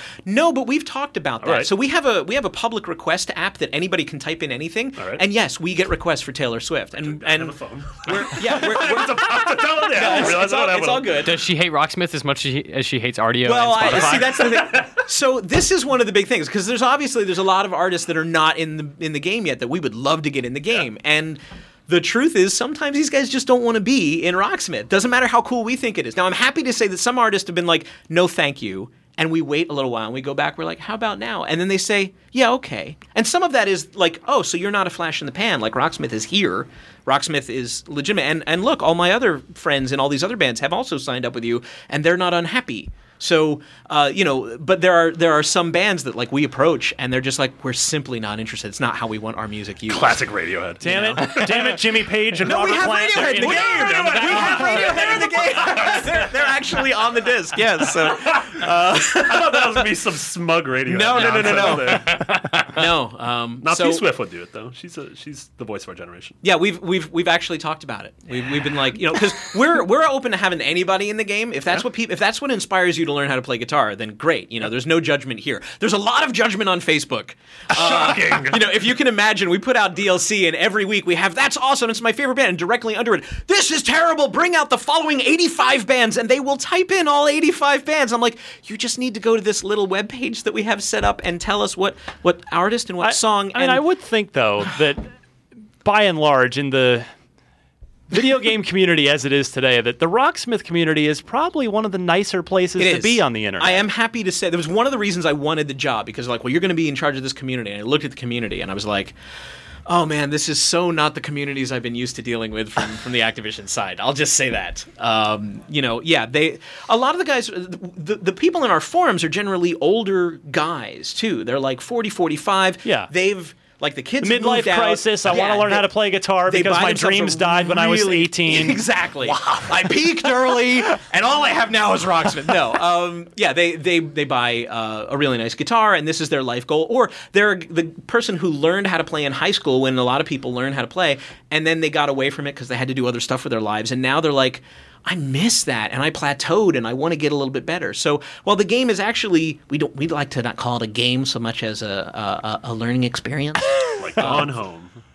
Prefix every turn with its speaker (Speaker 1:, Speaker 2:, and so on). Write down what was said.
Speaker 1: No, but we've talked about that.
Speaker 2: All right.
Speaker 1: So we have a we have a public request app that anybody can type in anything.
Speaker 2: All right.
Speaker 1: And yes, we get requests for Taylor Swift. And
Speaker 2: I have
Speaker 1: and
Speaker 2: a phone.
Speaker 1: we're yeah, we're, we're
Speaker 2: It's about to tell you. I
Speaker 1: it's,
Speaker 2: realize
Speaker 1: it's
Speaker 2: I
Speaker 1: all,
Speaker 2: don't have
Speaker 1: it's
Speaker 2: one.
Speaker 1: all good.
Speaker 3: Does she hate Rocksmith as much as she, as she hates RDO
Speaker 1: Well,
Speaker 3: and
Speaker 1: I,
Speaker 3: Spotify?
Speaker 1: see that's the thing. So this is one of the big things because there's obviously there's a lot of artists that are not in the in the game yet that we would love to get in the game and. The truth is, sometimes these guys just don't want to be in Rocksmith. Doesn't matter how cool we think it is. Now, I'm happy to say that some artists have been like, no, thank you. And we wait a little while and we go back, we're like, how about now? And then they say, yeah, okay. And some of that is like, oh, so you're not a flash in the pan. Like, Rocksmith is here. Rocksmith is legitimate. And, and look, all my other friends in all these other bands have also signed up with you and they're not unhappy. So uh, you know, but there are there are some bands that like we approach and they're just like we're simply not interested. It's not how we want our music used.
Speaker 2: Classic Radiohead.
Speaker 4: Damn it, damn it, Jimmy Page and
Speaker 1: No,
Speaker 4: Robert
Speaker 1: we have
Speaker 4: Plant.
Speaker 1: Radiohead in the game.
Speaker 4: They're in the
Speaker 1: We have
Speaker 4: background.
Speaker 1: Radiohead in the game. they're, they're actually on the disc. Yes. So
Speaker 2: I thought that was gonna be some smug Radiohead.
Speaker 1: No, no, no, no, no.
Speaker 2: nonsense there.
Speaker 1: no. Um,
Speaker 2: Not
Speaker 1: so,
Speaker 2: T Swift would do it though. She's a, she's the voice of our generation.
Speaker 1: Yeah, we've we've we've actually talked about it. We've, we've been like, you know, because we're we're open to having anybody in the game. If that's what people, if that's what inspires you to learn how to play guitar, then great. You know, there's no judgment here. There's a lot of judgment on Facebook. Uh,
Speaker 2: Shocking.
Speaker 1: You know, if you can imagine, we put out DLC, and every week we have that's awesome. It's my favorite band. And directly under it, this is terrible. Bring out the following 85 bands, and they will type in all 85 bands. I'm like, you just need to go to this little web page that we have set up and tell us what what artist and what song.
Speaker 4: I mean,
Speaker 1: and
Speaker 4: I would think though that by and large in the video game community as it is today, that the Rocksmith community is probably one of the nicer places
Speaker 1: It
Speaker 4: to
Speaker 1: is.
Speaker 4: be on the internet.
Speaker 1: I am happy to say that was one of the reasons I wanted the job because like, well, you're going to be in charge of this community. And I looked at the community and I was like, oh man, this is so not the communities I've been used to dealing with from, from the Activision side. I'll just say that. Um, you know, yeah, they a lot of the guys, the, the people in our forums are generally older guys too. They're like 40, 45.
Speaker 4: Yeah.
Speaker 1: they've like the kids have
Speaker 4: midlife
Speaker 1: moved out.
Speaker 4: crisis. I want
Speaker 1: Yeah,
Speaker 4: to learn
Speaker 1: they-
Speaker 4: how to play guitar
Speaker 1: they
Speaker 4: because
Speaker 1: buy
Speaker 4: my
Speaker 1: themselves a
Speaker 4: dreams died when I was
Speaker 1: really-
Speaker 4: 18.
Speaker 1: Exactly. I peaked early, and all I have now is Rocksmith. No, um, yeah, they they they buy uh, a really nice guitar, and this is their life goal. Or they're the person who learned how to play in high school when a lot of people learn how to play, and then they got away from it because they had to do other stuff with their lives, and now they're like. I miss that, and I plateaued, and I want to get a little bit better. So while the game is actually, we don't, we'd like to not call it a game so much as a a, a a learning experience.
Speaker 2: Like
Speaker 1: Uh,
Speaker 2: Gone Home.